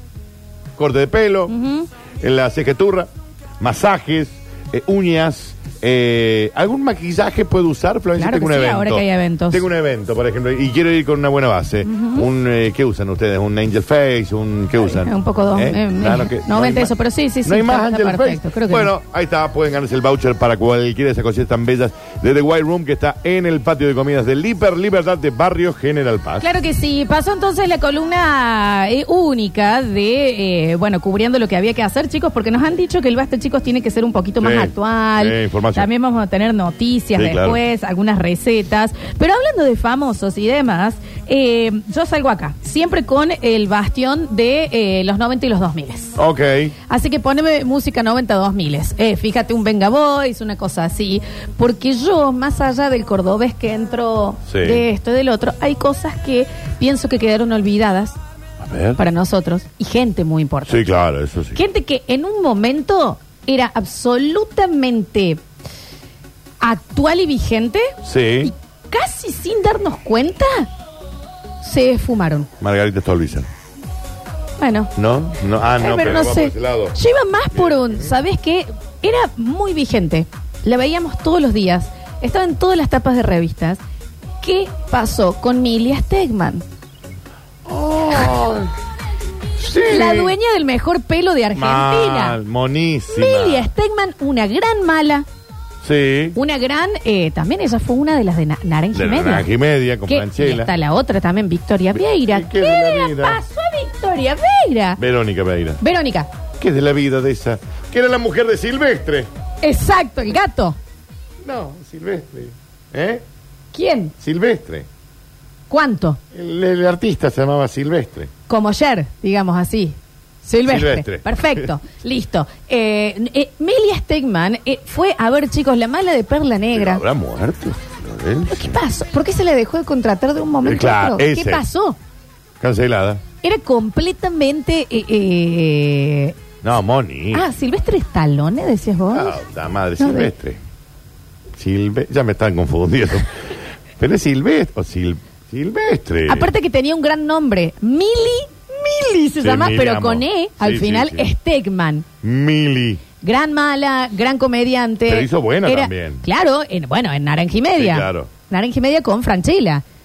corte de pelo, en la cejeturra, masajes, eh, uñas. eh, ¿Algún maquillaje puedo usar, Florencia? Claro Tengo que un sí, evento. ahora que hay eventos. Tengo un evento, por ejemplo, y quiero ir con una buena base. un, eh, ¿Qué usan ustedes? ¿Un Angel Face? ¿Un, ¿Qué usan? un poco dos, eh, Claro que- no vende hay eso, más. pero sí, sí, sí, No hay está- más está Angel perfecto, Face. creo que bueno, ahí está, pueden ganarse el voucher para cualquiera de esas cositas tan bellas de The White Room que está en el patio de comidas del Hiper Libertad de Barrio General Paz. Claro que sí. Pasó entonces la columna eh, única de, eh, bueno, cubriendo lo que había que hacer, chicos, porque nos han dicho que el Basta, chicos, tiene que ser un poquito Sí, más actual. sí, información. También vamos a tener noticias Sí, claro. después, algunas recetas. Pero hablando de famosos y demás, eh, yo salgo acá, siempre con el bastión de eh, los 90 y los 2000. Ok. Así que poneme música 90-2000. Eh, fíjate, un Venga Boys, una cosa así. Porque yo, más allá del cordobés que entro Sí. de esto y del otro, hay cosas que pienso que quedaron olvidadas A ver. para nosotros y gente muy importante. Sí, claro, eso sí. Gente que en un momento era absolutamente actual y vigente y Sí. casi sin darnos cuenta se fumaron. Margarita Stolbizer. Bueno, ¿No? no ah, Ay, no, pero no va sé. por ese lado. Lleva más por un, ¿sabes qué? Era muy vigente. La veíamos todos los días. Estaba en todas las tapas de revistas. ¿Qué pasó con Milia Stegman? Oh, Sí. La dueña del mejor pelo de Argentina. Mal, monísima. Milia Stegman, una gran mala, Sí. una gran. eh, también ella fue una de las de Na- Naranja De y Media. naranja y media con Que- y Franchella. está la otra también, Victoria Vi- Vieira. ¿Qué ¿qué de la le vida? pasó a Victoria Vieira? Verónica Pereira. Verónica, ¿Qué es de la vida de esa? Que era la mujer de Silvestre. exacto, el gato. No, Silvestre. ¿Eh? ¿Quién? Silvestre. ¿Cuánto? El, el artista se llamaba Silvestre. Como ayer, digamos así. Silvestre. Silvestre. Perfecto. Listo. Eh, eh, Melia Stegman eh, fue, a ver, chicos, la mala de Perla Negra. ¿Habrá muerto? Florencia? ¿Qué pasó? ¿Por qué se la dejó de contratar de un momento Eh, claro, a otro? ¿Qué ese. pasó? Cancelada. Era completamente. eh, eh, No, Moni. Ah, Silvestre Stallone, decías vos. Ah, la madre, No, Silvestre. Silve... Ya me están confundiendo. Pero es Silvestre. O Sil- Silvestre. Aparte que tenía un gran nombre. Mili, Mili se Sí, llama, Mili, pero amo. con E al Sí, sí, final, sí. Stegman. Mili. Gran mala, gran comediante. Pero hizo buena también. Claro, en- bueno, en Naranja y Media. Sí, claro. Naranja y Media con Franchella.